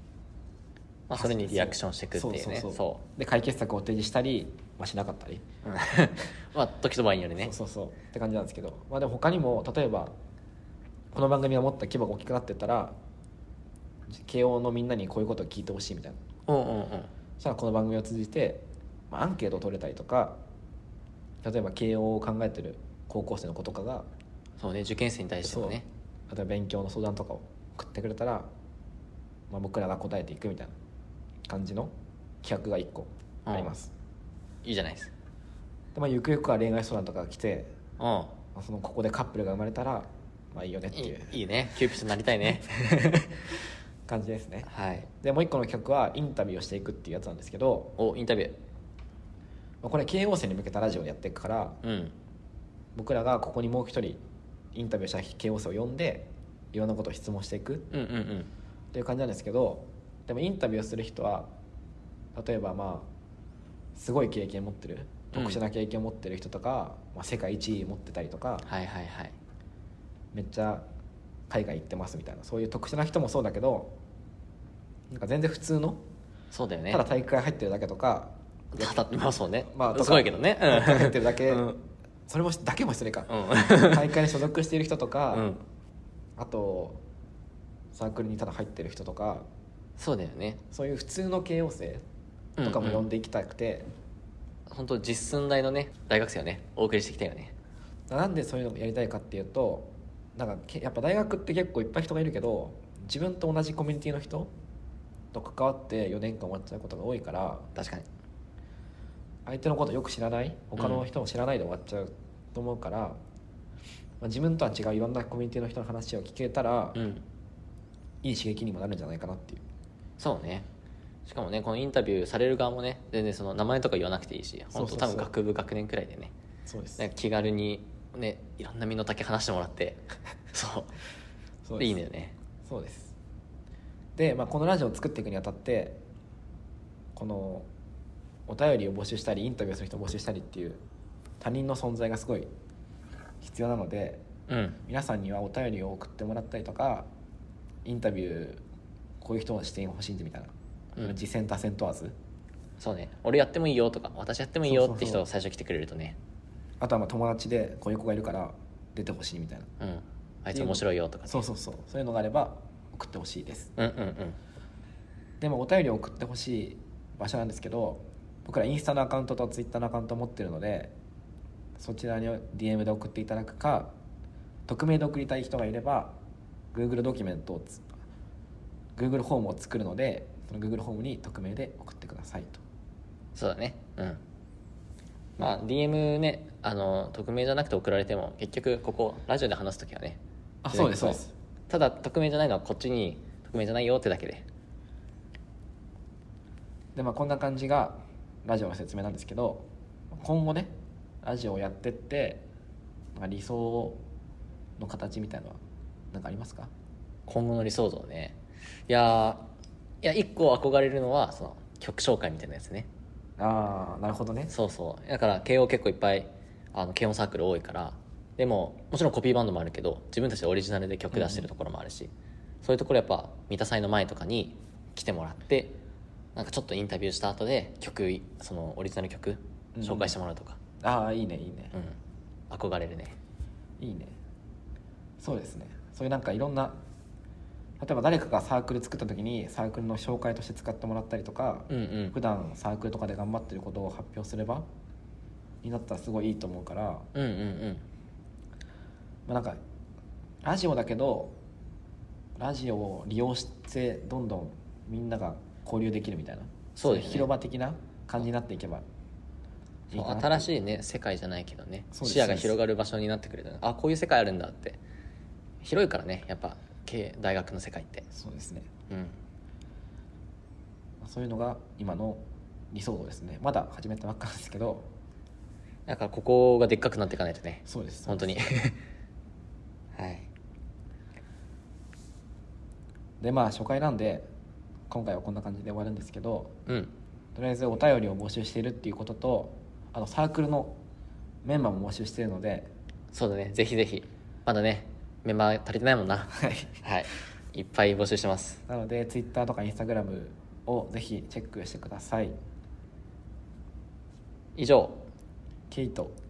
まあ、それにリアクションしていくっていうねそうそうそうそうで解決策を提示したり、まあ、しなかったり、うん まあ時と場合によりねそうそうそうって感じなんですけど、まあ、でも他にも例えばこの番組がもっと規模が大きくなってたら慶応のみんなにこういうことを聞いてほしいみたいなうんうんうんそしたらこの番組を通じて、まあ、アンケートを取れたりとか例えば慶応を考えてる高校生の子とかが、そうね受験生に対してそもう例ねえば勉強の相談とかを送ってくれたら、まあ、僕らが答えていくみたいな感じの企画が1個あります、いいじゃないですかでまあ、ゆくゆくは恋愛相談とかが来て、うんまあそのここでカップルが生まれたら、まあ、いいよねっていいういいいねキューピットになりたい ね感じですねはいでもう1個の企画はインタビューをしていくっていうやつなんですけど、おインタビューまあ、これ慶応生に向けたラジオでやっていくからうん僕らがここにもう一人インタビューした慶応生を呼んでいろんなことを質問していくっうんうんうんていう感じなんですけどでもインタビューする人は例えばまあすごい経験持ってる特殊な経験持ってる人とか、まあ、世界一位持ってたりとかはいはいはいめっちゃ海外行ってますみたいなそういう特殊な人もそうだけどなんか全然普通のそうだよねただ体育会入ってるだけとかただまあそうねまあとかすごいけどねうん入ってるだけ、うんうんそれもだけも失礼か、うん大会に所属している人とか、 うんあとサークルにただ入ってる人とかそうだよねそういう普通の慶応生とかも呼んでいきたくて、本当実寸大のね大学生をねお送りしてきたよねなんでそういうのをやりたいかっていうとなんかけやっぱ大学って結構いっぱい人がいるけど自分と同じコミュニティの人と関わって4年間終わっちゃうことが多いから確かに相手のことよく知らない他の人も知らないで終わっちゃうと思うから、まあ、自分とは違ういろんなコミュニティの人の話を聞けたら、うんいい刺激にもなるんじゃないかなっていうそうねしかもねこのインタビューされる側もね全然その名前とか言わなくていいしそう本そ当うそう多分学部学年くらいでねそうですなんか気軽にねいろんな身の丈話してもらってそうそうですでいいんだよねそうですで、まあ、このラジオを作っていくにあたってこのお便りを募集したりインタビューする人を募集したりっていう他人の存在がすごい必要なのでうん皆さんにはお便りを送ってもらったりとかインタビューこういう人の視点を欲しいんでみたいな、うん次戦多戦問わずそうね俺やってもいいよとか私やってもいいそうよっそてうそう人最初来てくれるとねあとはまあ友達でこういう子がいるから出てほしいみたいなうんあいつ面白いよとかねそうそうそうそういうのがあれば送ってほしいですうんうんうんでもお便りを送ってほしい場所なんですけど僕らインスタのアカウントとツイッターのアカウントを持ってるのでそちらに DM で送っていただくか匿名で送りたい人がいれば Google ドキュメントをつ Google ホームを作るのでその Google ホームに匿名で送ってくださいとそうだねうんまあ DM ねあの匿名じゃなくて送られても結局ここラジオで話す時はねあそうですそうですただ匿名じゃないのはこっちに匿名じゃないよってだけででまあこんな感じがラジオの説明なんですけど今後ねラジオをやってってなんか理想の形みたいのは何かありますか今後の理想像ねいやーいや一個憧れるのはその曲紹介みたいなやつねああなるほどねそうそうだから慶応結構いっぱいあの慶応サークル多いからでももちろんコピーバンドもあるけど自分たちでオリジナルで曲出してるところもあるし、そういうところやっぱ三田祭の前とかに来てもらってなんかちょっとインタビューした後で曲そのオリジナル曲紹介してもらうとか、ああいいねいいねうん憧れるねいいねそうですねそういうなんかいろんな例えば誰かがサークル作った時にサークルの紹介として使ってもらったりとか、うんうん普段サークルとかで頑張ってることを発表すればになったらすごいいいと思うから、まうんうんうんあ、なんかラジオだけどラジオを利用してどんどんみんなが交流できるみたいなそうですねい広場的な感じになっていけばいいそうかな新しいね世界じゃないけどねそうです視野が広がる場所になってくれたねあこういう世界あるんだって広いからねやっぱ経大学の世界ってそうですねうんそういうのが今の理想像ですねまだ始めたばっかなんですけどだからここがでっかくなっていかないとねそうです本当にそうです はいでまあ初回なんで今回はこんな感じで終わるんですけどうんとりあえずお便りを募集しているっていうこととあのサークルのメンバーも募集しているのでそうだねぜひぜひまだねメンバー足りてないもんなはいはいいっぱい募集してますなので Twitter とか Instagram をぜひチェックしてください以上ケイト